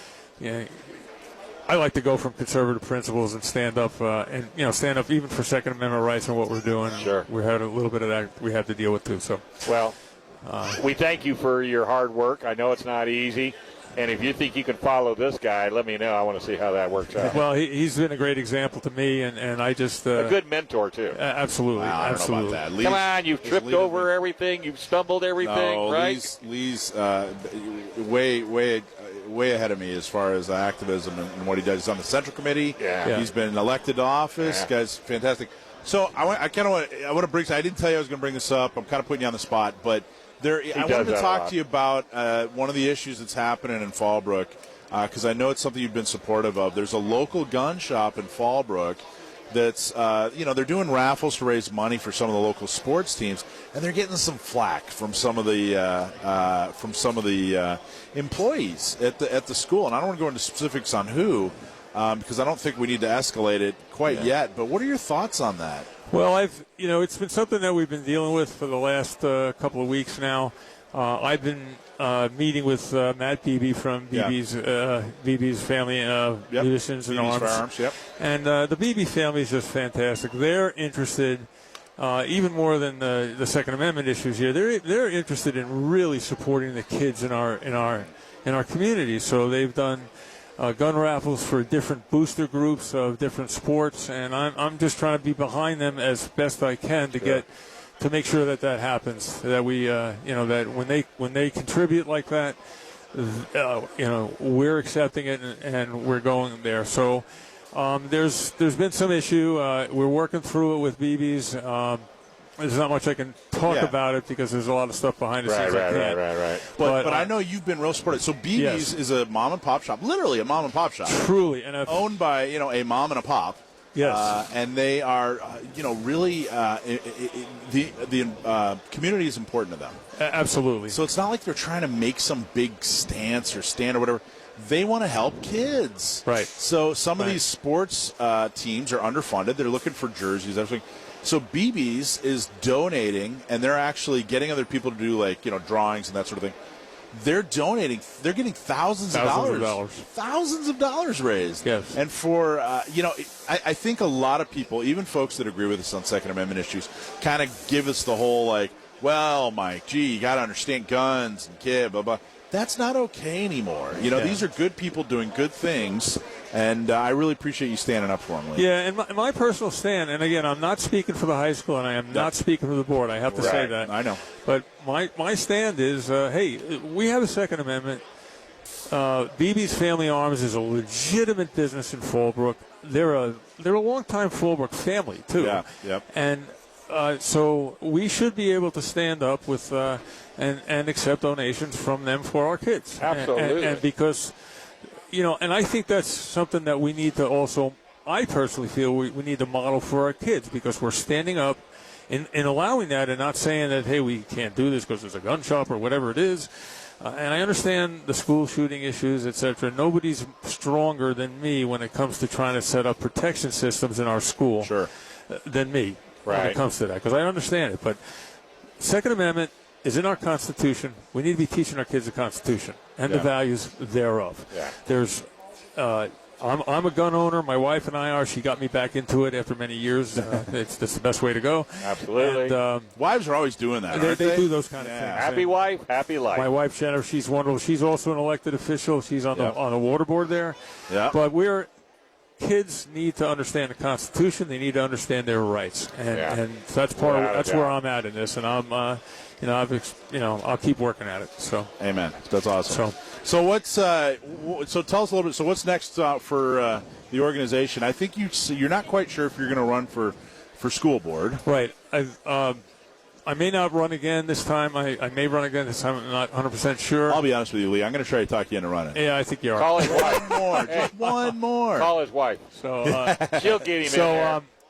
you know, I like to go from conservative principles and stand up, uh, and you know, stand up even for Second Amendment rights and what we're doing. Sure. we had a little bit of that we had to deal with too. So, Well, we thank you for your hard work. I know it's not easy. And if you think you can follow this guy, let me know. I want to see how that works out. well, he, he's been a great example to me, and, and I just uh, a good mentor, too. a- absolutely, Wow, I don't know absolutely. about that. Come on, you've he's tripped leading over the- everything. You've stumbled everything, no, right? Lee's, Lee's uh, way, way, way ahead of me as far as activism and, and what he does. He's on the Central Committee. Yeah. Yeah. He's been elected to office. Yeah. Guy's fantastic. So I, want, I kind of want, I want to bring. I didn't tell you I was going to bring this up. I'm kind of putting you on the spot, but there. I does wanted to that a talk lot. to you about uh, one of the issues that's happening in Fallbrook because I know it's something you've been supportive of. There's a local gun shop in Fallbrook that's uh, you know they're doing raffles to raise money for some of the local sports teams, and they're getting some flack from some of the uh, uh, from some of the uh, employees at the at the school. And I don't want to go into specifics on who. Um, because I don't think we need to escalate it quite yet, but what are your thoughts on that? Well, I've you know it's been something that we've been dealing with for the last uh, couple of weeks now. Uh, I've been uh, meeting with uh, Matt Beebe from Yeah. Beebe's uh, Beebe's family uh, Yep. musicians and Beebe's arms. Firearms, yep. And uh, the Beebe family is just fantastic. They're interested. Uh, even more than the, the Second Amendment issues here, they're they're interested in really supporting the kids in our in our in our community. So they've done uh, gun raffles for different booster groups of different sports, and I'm, I'm just trying to be behind them as best I can to get to make sure that that happens. That we, uh, you know, that when they when they contribute like that, uh, you know, we're accepting it and, and we're going there. So um, there's there's been some issue. Uh, we're working through it with BB's. Um, there's not much I can talk Yeah. about it because there's a lot of stuff behind the right, scenes. I right, right, can't. right, right. But, But, but uh, I know you've been real supportive. So BB's Yes. is a mom and pop shop, literally a mom and pop shop, Truly, and if, owned by you know a mom and a pop. Yes. uh, and they are uh, you know really uh, i i i the the uh, community is important to them. a- absolutely. So it's not like they're trying to make some big stance or stand or whatever. They want to help kids. Right. So some of Right. these sports uh, teams are underfunded. They're looking for jerseys, everything. So BB's is donating, and they're actually getting other people to do like you know drawings and that sort of thing. They're donating. They're getting thousands, Thousands of of dollars, dollars. thousands of dollars raised. Yes. And for uh, you know, I, I think a lot of people, even folks that agree with us on Second Amendment issues, kind of give us the whole like, "Well, Mike, gee, you got to understand guns and kid, blah blah." That's not okay anymore. You know, Yeah. these are good people doing good things, and uh, I really appreciate you standing up for them. Lee. Yeah, and my, my personal stand, and again, I'm not speaking for the high school, and I am not speaking for the board. I have to say Right. that. I know. But my my stand is, uh, hey, we have a Second Amendment. Uh, BB's Family Arms is a legitimate business in Fallbrook. They're a they're a longtime Fallbrook family too. Yeah, yep. And uh, so we should be able to stand up with uh, and and accept donations from them for our kids. And- and- Absolutely. and because you know, and I think that's something that we need to also, I personally feel we, we need to model for our kids because we're standing up and, and allowing that and not saying that, hey, we can't do this because there's a gun shop or whatever it is. Uh, and I understand the school shooting issues, et cetera. Nobody's stronger than me when it comes to trying to set up protection systems in our school Sure. uh, than me when Right. it comes to that because I understand it. But Second Amendment is in our Constitution. We need to be teaching our kids the Constitution and Yeah. the values thereof. Yeah. There's, uh, I'm, I'm a gun owner. My wife and I are. She got me back into it after many years. Uh, it's that's the best way to go. Absolutely. And, um, Wives are always doing that. they, aren't they do those kind of Yeah. things. Happy And wife, happy life. my wife Jennifer, she's wonderful. She's also an elected official. She's on Yeah. the on the water board there. Yeah. But we're kids need to understand the Constitution. They need to understand their rights, and, Yeah. and that's part. Of, Without a that's where I'm doubt. at in this, and I'm, uh, you know, I've, ex- you know, I'll keep working at it. So. Amen. That's awesome. So, So- what's uh, w- so tell us a little bit. So what's next uh, for uh, the organization? I think you s- you're not quite sure if you're going to run for for school board. Right. I've, um, I may not run again this time. I, I may run again this time. I'm not 100% sure. I'll be honest with you, Lee. I'm going to try to talk you into running. yeah, I think you are. Call his wife. One more, just one more. Call his wife. so, uh, She'll get him in so there. um,